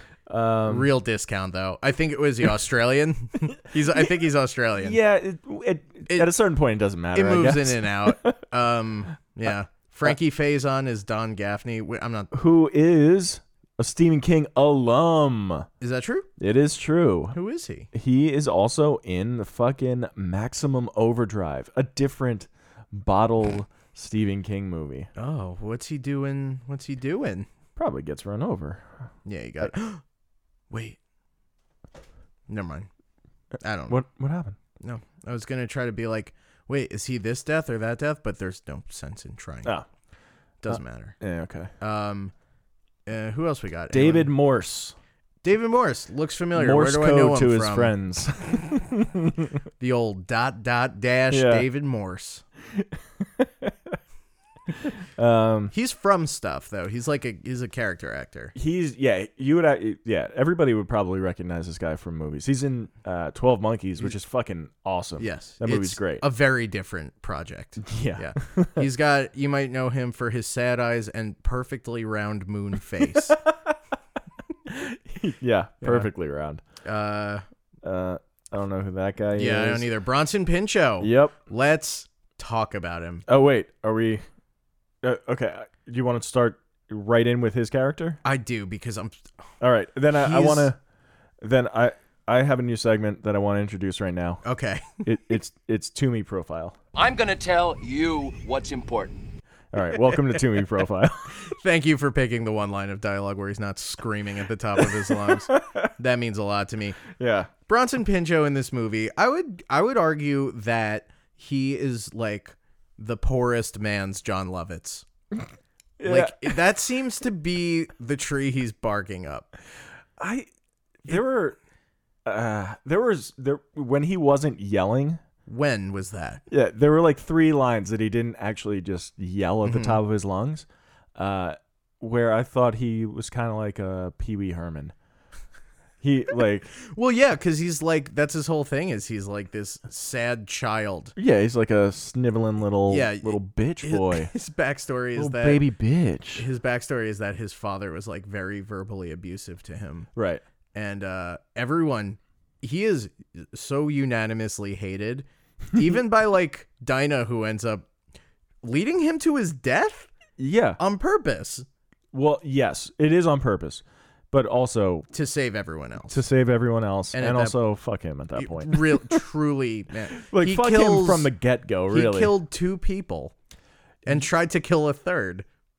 Um, Real discount though. I think it was the Australian. he's. I think he's Australian. yeah. It, it, It- at a certain point, it doesn't matter. it moves I in guess. and out. Um. Yeah. Frankie Faison is Don Gaffney. Wait, I'm not. Who is a Stephen King alum? Is that true? It is true. Who is he? He is also in the fucking Maximum Overdrive, a different bottle Stephen King movie. Oh, what's he doing? What's he doing? Probably gets run over. Yeah, you got. Wait. Never mind. I don't. What what happened? No, I was gonna try to be like, wait, is he this death or that death? But there's no sense in trying. Oh, Doesn't matter. yeah, okay. Um, uh, who else we got? David Anyone? Morse. David Morse looks familiar. Morse Where do I know code him to his from? friends. The old dot dot dash Yeah. David Morse. um, He's from stuff though. He's like a he's a character actor. he's yeah. You would uh, yeah. Everybody would probably recognize this guy from movies. He's in uh, Twelve Monkeys, which is fucking awesome. Yes, that movie's it's great. A very different project. yeah. Yeah, he's got. You might know him for his sad eyes and perfectly round moon face. Yeah, perfectly round. uh, Uh, I don't know who that guy is. yeah, I don't either. Bronson Pinchot. Yep. Let's talk about him. Oh wait, are we? Uh, okay, uh, do you want to start right in with his character? I do because I'm. All right, then I, I He's- want to. Then I I have a new segment that I want to introduce right now. Okay. It, it's it's To Me Profile. I'm gonna tell you what's important. All right, welcome to To Me Profile. Thank you for picking the one line of dialogue where he's not screaming at the top of his lungs. that means a lot to me. yeah, Bronson Pinchot in this movie, I would I would argue that he is like the poorest man's John Lovitz. Like that seems to be the tree he's barking up. I there were uh there was there when he wasn't yelling. When was that? Yeah, there were like three lines that he didn't actually just yell at the top of his lungs, uh, where I thought he was kind of like a Pee Wee Herman. He like Well, yeah, because he's like that's his whole thing is he's like this sad child. yeah, he's like a sniveling little Yeah, little bitch His- boy, His backstory is little that baby bitch. his backstory is that his father was like very verbally abusive to him Right. and uh everyone he is so unanimously hated even by like dinah who ends up leading him to his death Yeah. on purpose Well, yes, it is on purpose, but also to save everyone else to save everyone else, And and, at that- also fuck him at that point. real truly man Like he fuck kills, him from the get go. Really, he killed two people and tried to kill a third